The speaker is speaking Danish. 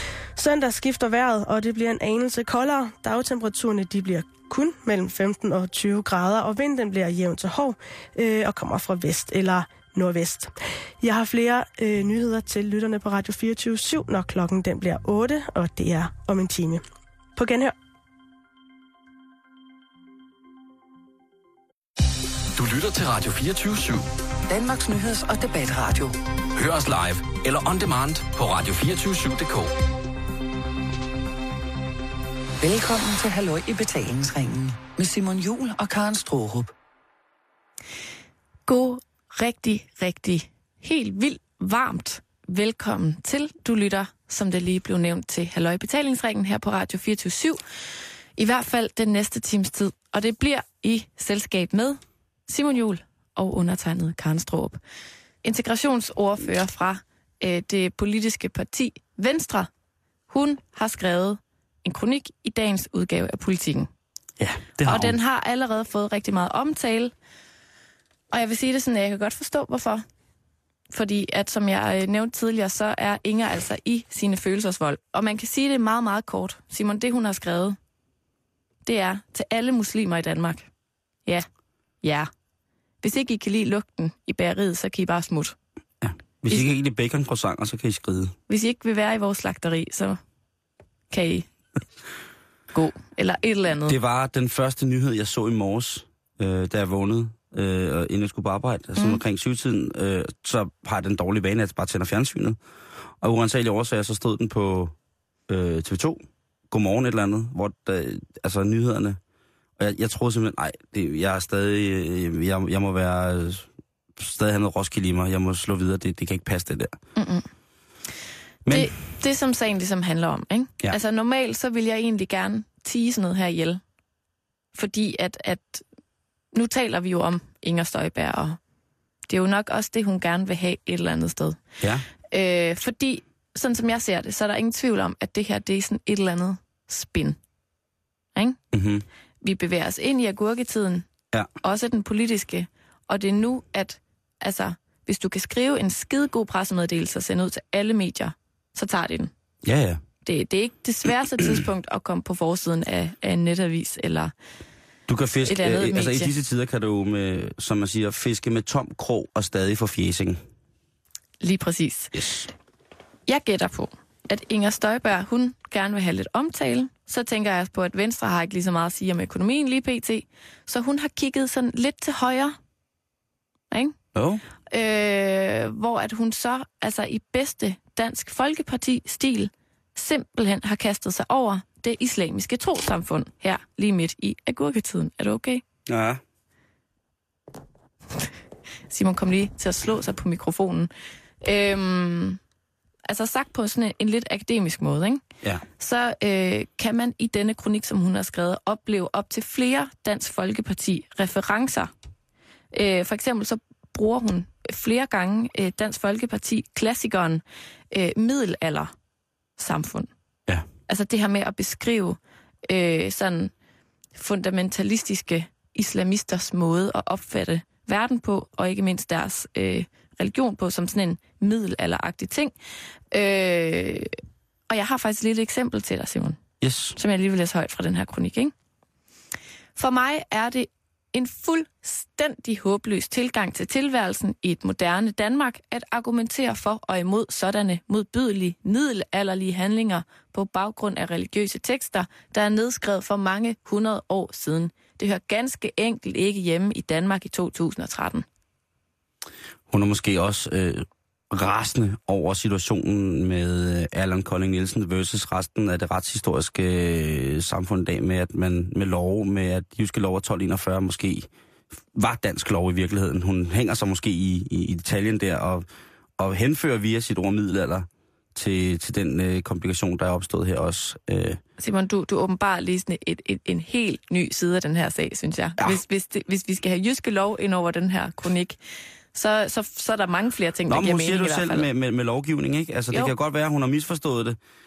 Søndag skifter vejret, og det bliver en anelse koldere. Dagtemperaturerne de bliver kun mellem 15 og 20 grader, og vinden bliver jævn til hård øh, og kommer fra vest eller nordvest. Jeg har flere øh, nyheder til lytterne på Radio 24 når klokken den bliver 8, og det er om en time. På genhør. Du lytter til Radio 24 /7. Danmarks nyheds- og debatradio. Hør os live eller on demand på radio247.dk. Velkommen til Halløj i betalingsringen med Simon Jul og Karen Strohrup. God, rigtig, rigtig, helt vildt varmt velkommen til. Du lytter, som det lige blev nævnt, til Halløj betalingsringen her på Radio 24 I hvert fald den næste times tid. Og det bliver i selskab med Simon Jul og undertegnet Karen Strohrup. Integrationsordfører fra øh, det politiske parti Venstre. Hun har skrevet en kronik i dagens udgave af Politiken. Ja, det har Og den har allerede fået rigtig meget omtale. Og jeg vil sige det sådan, at jeg kan godt forstå, hvorfor. Fordi at, som jeg øh, nævnte tidligere, så er Inger altså i sine følelsesvold. Og man kan sige det meget, meget kort. Simon, det hun har skrevet, det er til alle muslimer i Danmark. Ja, ja. Hvis ikke I kan lide lugten i bageriet, så kan I bare smutte. Ja. Hvis I ikke kan lide bacon croissanter, så kan I skride. Hvis I ikke vil være i vores slagteri, så kan I gå. Eller et eller andet. Det var den første nyhed, jeg så i morges, øh, da jeg vågnede, øh, og inden jeg skulle på arbejde, altså Mm. omkring syvtiden, øh, så har den dårlige vane, at jeg bare tænder fjernsynet. Og uansagelige årsager, så stod den på øh, TV2, Godmorgen et eller andet, hvor der, altså nyhederne, og jeg, jeg troede simpelthen, nej, det, jeg er stadig, øh, jeg, jeg må være, øh, stadig have noget Roskilde i mig, jeg må slå videre, det, det kan ikke passe det der. Mm-mm. Men, Det, det som sagen ligesom handler om, ikke? Ja. Altså normalt, så vil jeg egentlig gerne tige sådan noget her ihjel. Fordi at, at nu taler vi jo om Inger Støjberg, og det er jo nok også det, hun gerne vil have et eller andet sted. ja, Øh, fordi, sådan som jeg ser det, så er der ingen tvivl om, at det her, det er sådan et eller andet spin. Ikke? mm-hmm. Vi bevæger os ind i agurketiden, Ja. også den politiske, og det er nu, at altså, hvis du kan skrive en skide god pressemeddelelse og sende ud til alle medier, så tager de den. ja, ja. Det, det er ikke det sværeste tidspunkt at komme på forsiden af, af en netavis, eller Du kan fiske, Et andet øh, altså i disse tider kan du, med, som man siger, fiske med tom krog og stadig få fjesing. lige præcis. Yes. Jeg gætter på, at Inger Støjberg, hun gerne vil have lidt omtale. Så tænker jeg på, at Venstre har ikke lige så meget at sige om økonomien lige pt. Så hun har kigget sådan lidt til højre. Ikke? Jo. øh, hvor at hun så, altså i bedste dansk folkeparti-stil, simpelthen har kastet sig over det islamiske trosamfund her lige midt i agurketiden. Er det okay? Ja. Simon kom lige til at slå sig på mikrofonen. Øhm, altså sagt på sådan en, en lidt akademisk måde, ikke? Ja. så øh, kan man i denne kronik, som hun har skrevet, opleve op til flere Dansk Folkeparti-referencer. Øh, for eksempel så bruger hun flere gange øh, Dansk Folkeparti-klassikeren øh, middelalder samfund. Altså det her med at beskrive øh, sådan fundamentalistiske islamisters måde at opfatte verden på, og ikke mindst deres øh, religion på, som sådan en middelalderagtig ting. Øh, og jeg har faktisk et lille eksempel til dig, Simon, Yes. som jeg lige vil læse højt fra den her kronik. Ikke? For mig er det en fuldstændig håbløs tilgang til tilværelsen i et moderne Danmark at argumentere for og imod sådanne modbydelige, middelalderlige handlinger på baggrund af religiøse tekster, der er nedskrevet for mange hundrede år siden. Det hører ganske enkelt ikke hjemme i Danmark i 2013. Hun er måske også øh, rasende over situationen med øh, Allan Kolding Nielsen versus resten af det retshistoriske øh, samfund i dag, med at man med lov, med at jyske lov af 1241 måske var dansk lov i virkeligheden. Hun hænger sig måske i, i, i detaljen der og, og henfører via sit ord middelalder til, til den øh, komplikation, der er opstået her også. Øh, Simon, du, du åbenbart lige sådan et, et, en helt ny side af den her sag, synes jeg. Ja. Hvis, hvis, det, hvis vi skal have jyske lov ind over den her kronik, så, så, så er der mange flere ting, Nå, der giver mening siger i du hvert selv med, med, med lovgivning, ikke? Altså, det Jo. kan godt være, at hun har misforstået det,